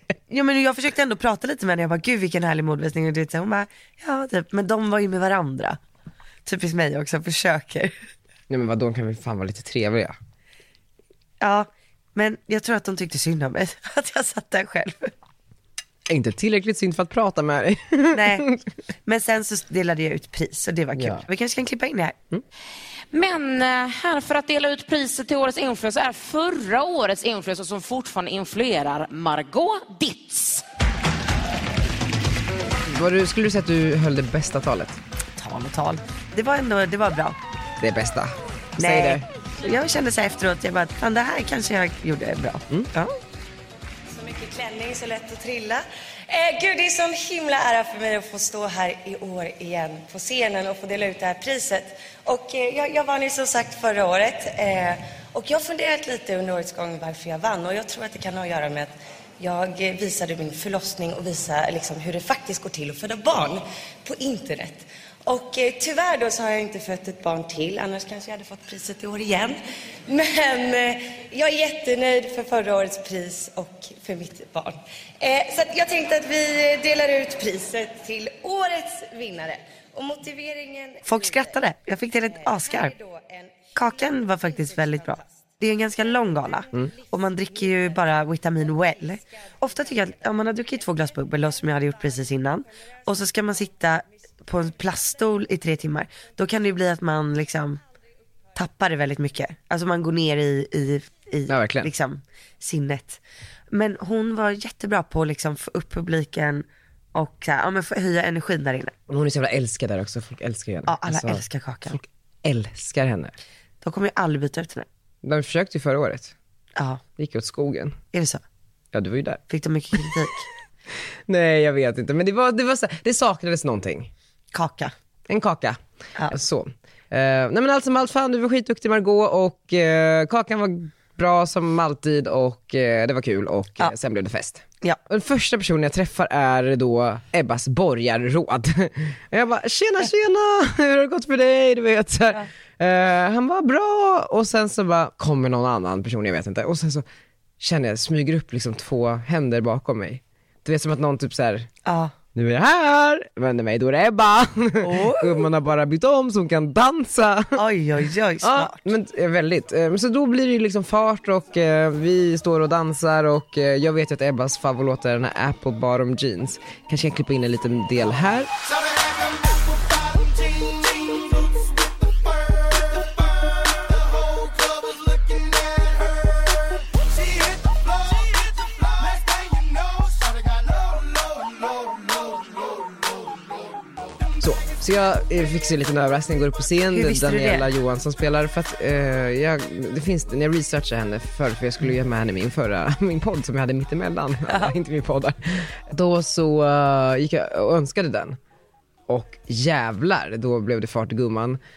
Ja, men jag försökte ändå prata lite med henne, jag bara gud vilken härlig modevisning. Och du vet, så här, hon bara, ja typ. Men de var ju med varandra. Typiskt mig också, försöker. Nej men vadå, de kan väl fan vara lite trevliga? Ja, men jag tror att de tyckte synd om mig, att jag satt där själv. Är Inte tillräckligt synd för att prata med dig. Nej, men sen så delade jag ut pris och det var kul. Ja. Vi kanske kan klippa in det här. Men eh, här för att dela ut priset till årets influencer är förra årets influencer som fortfarande influerar Margot Ditz. Var du, skulle du säga att du höll det bästa talet? Tal och tal. Det var ändå, det var bra. Det bästa? Säg det. Jag kände så här efteråt, jag bara, fan det här kanske jag gjorde bra. Mm. Ja. Så mycket klänning, så lätt att trilla. Eh, gud, det är sån himla ära för mig att få stå här i år igen på scenen och få dela ut det här priset. Och eh, jag, jag vann ju som sagt förra året. Eh, och jag har funderat lite under årets gång varför jag vann och jag tror att det kan ha att göra med att jag eh, visade min förlossning och visade liksom hur det faktiskt går till att föda barn på internet. Och eh, tyvärr då så har jag inte fött ett barn till, annars kanske jag hade fått priset i år igen. Men eh, jag är jättenöjd för förra årets pris och för mitt barn. Eh, så att jag tänkte att vi eh, delar ut priset till årets vinnare. Och motiveringen... Eh, Folk skrattade. Jag fick till ett asgarv. Kakan var faktiskt väldigt bra. Det är en ganska lång gala och man dricker ju bara vitamin well. Ofta tycker jag att om man har druckit två glas bubbel då, som jag hade gjort precis innan och så ska man sitta på en plaststol i tre timmar. Då kan det ju bli att man liksom tappar det väldigt mycket. Alltså man går ner i, i, i Ja, verkligen. liksom, sinnet. Men hon var jättebra på att liksom få upp publiken och så här, ja, men få höja energin där inne. Hon är så jävla älskad där också, folk älskar ju henne. Ja, alla Alltså, älskar Kakan. Folk älskar henne. Då kommer ju aldrig byta ut henne. De försökte ju förra året, Ja, det gick åt skogen. är det så? Ja, du var ju där. Fick de mycket kritik? Nej, jag vet inte. Men det, var, det, var så, här- det saknades någonting. Kaka. En kaka. Ja. Så. Eh, nej men allt som allt, fan du var skitduktig Margot och eh, kakan var bra som alltid och eh, det var kul och Ja. eh, sen blev det fest. Ja. Och den första personen jag träffar är då Ebbas borgarråd. Och jag bara, tjena tjena, hur har det gått för dig? Du vet så här. Eh, Han var bra och sen så bara kommer någon annan person, jag vet inte. Och sen så känner jag, smyger upp liksom två händer bakom mig. Du vet som att någon typ så här Ja. nu är jag här, vänder mig, då är det Ebba. Gumman har bara bytt om så hon kan dansa. Oj, oj, oj, smart. Ja, men, eh, väldigt. Eh, men Så då blir det ju liksom fart och eh, vi står och dansar och eh, jag vet ju att Ebbas favoritlåt är den här Apple Bottom Jeans. Kanske jag klipper in en liten del här. Så, så jag eh, fick se en liten överraskning, går upp på scen, Hur visste du Daniela det? Johansson spelar. För att, eh, jag, det finns, när jag researchade henne förr, för jag skulle ju ha med henne i min förra, min podd som jag hade mittemellan, alla intervjupoddar. Då så eh, gick jag och önskade den. Och jävlar, då blev det fart i gumman.